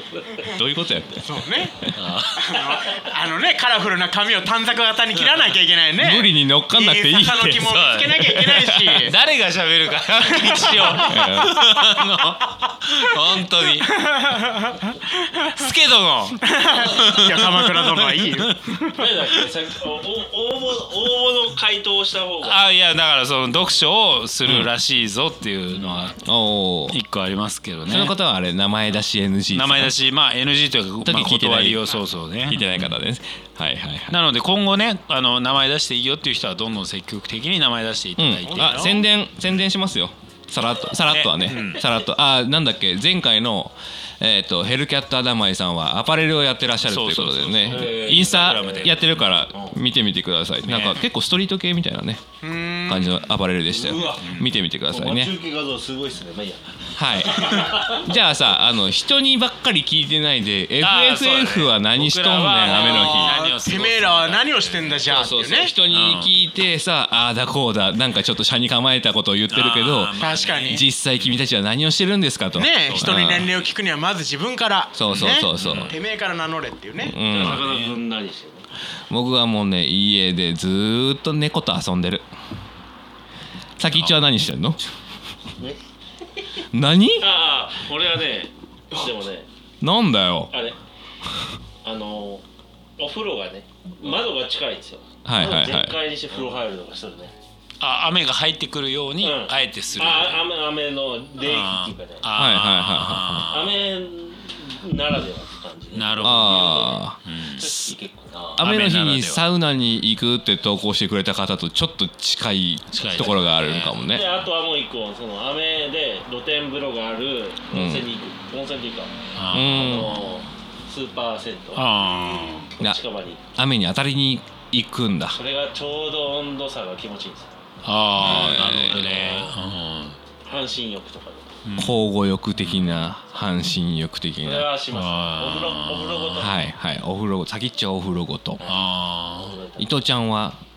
どういうことやってそうねあのあのねカラフルな髪を短冊型に切らなきゃいけないね無理に乗っかんなくていいって笹の木も見つけなきゃいけないし誰が喋るか 一応あの本当にスケドのいや鎌倉殿はいい よ誰だっけさっきおお応募応募の回答をした方があいやだからその読書をするらしいぞっていうのはおお、一個ありますけどねその方はあれ名前出し NG ですね名前だしまあ NG というか、まあ、時聞いてない断りをそうそうね聞いてない方です、はいはいはいなので今後ねあの名前出していいよっていう人はどんどん積極的に名前出していたうだいて、ん、あ宣伝宣伝しますよさらっとさらっとはねさらっとあなんだっけ前回のえっ、とヘルキャットアダマイさんはアパレルをやってらっしゃるということでそうそうそうそうねインスタインスタグラムでやってるから見てみてください、なんか結構ストリート系みたいなね感じのアパレルでしたようわ見てみてくださいね中継画像すごいっすねまあいいやはい。じゃあさ、あの人にばっかり聞いてないで、あーそうだね FFF は何しとんねん僕らは雨の日。あ何をすごいてめえらは何をしてんだじゃあってそういうそう、ね人に聞いてさ、ああだこうだ、なんかちょっと車に構えたことを言ってるけどあー、確かに実際君たちは何をしてるんですかと。ねえ人に年ね。齢を聞くにはまず自分からそうそうそうそうねてめえから名乗れっていうね、うん魚くん何してるの僕はもうね家でずーっと猫と遊んでる先一は何してんのえ何ああ俺はねでもねなんだよあれあのお風呂がね窓が近いんですよはいはいはい窓全開にして風呂入るとかするねあ雨が入ってくるようにうんあえてする、あ雨雨の冷気っていはいうかねはいあー雨ならではって感じでなるほどあー結構な雨の日雨ならにではサウナに行くって投稿してくれた方とちょっと近い近いところがあるのかもでねあとはもう一個その雨で露天風呂があるうん温泉に行く、温泉っていうか、うあーあんのスーパー銭あ湯な近場に雨に当たりに行くんだそれがちょうど温度差が気持ちいいんですよーあーなるほどね、半身浴とかで交互浴的な半身浴的それなはしますお風呂お風呂ごとはいはいお風呂先っちょお風呂ごとうん、あ伊藤ちゃんは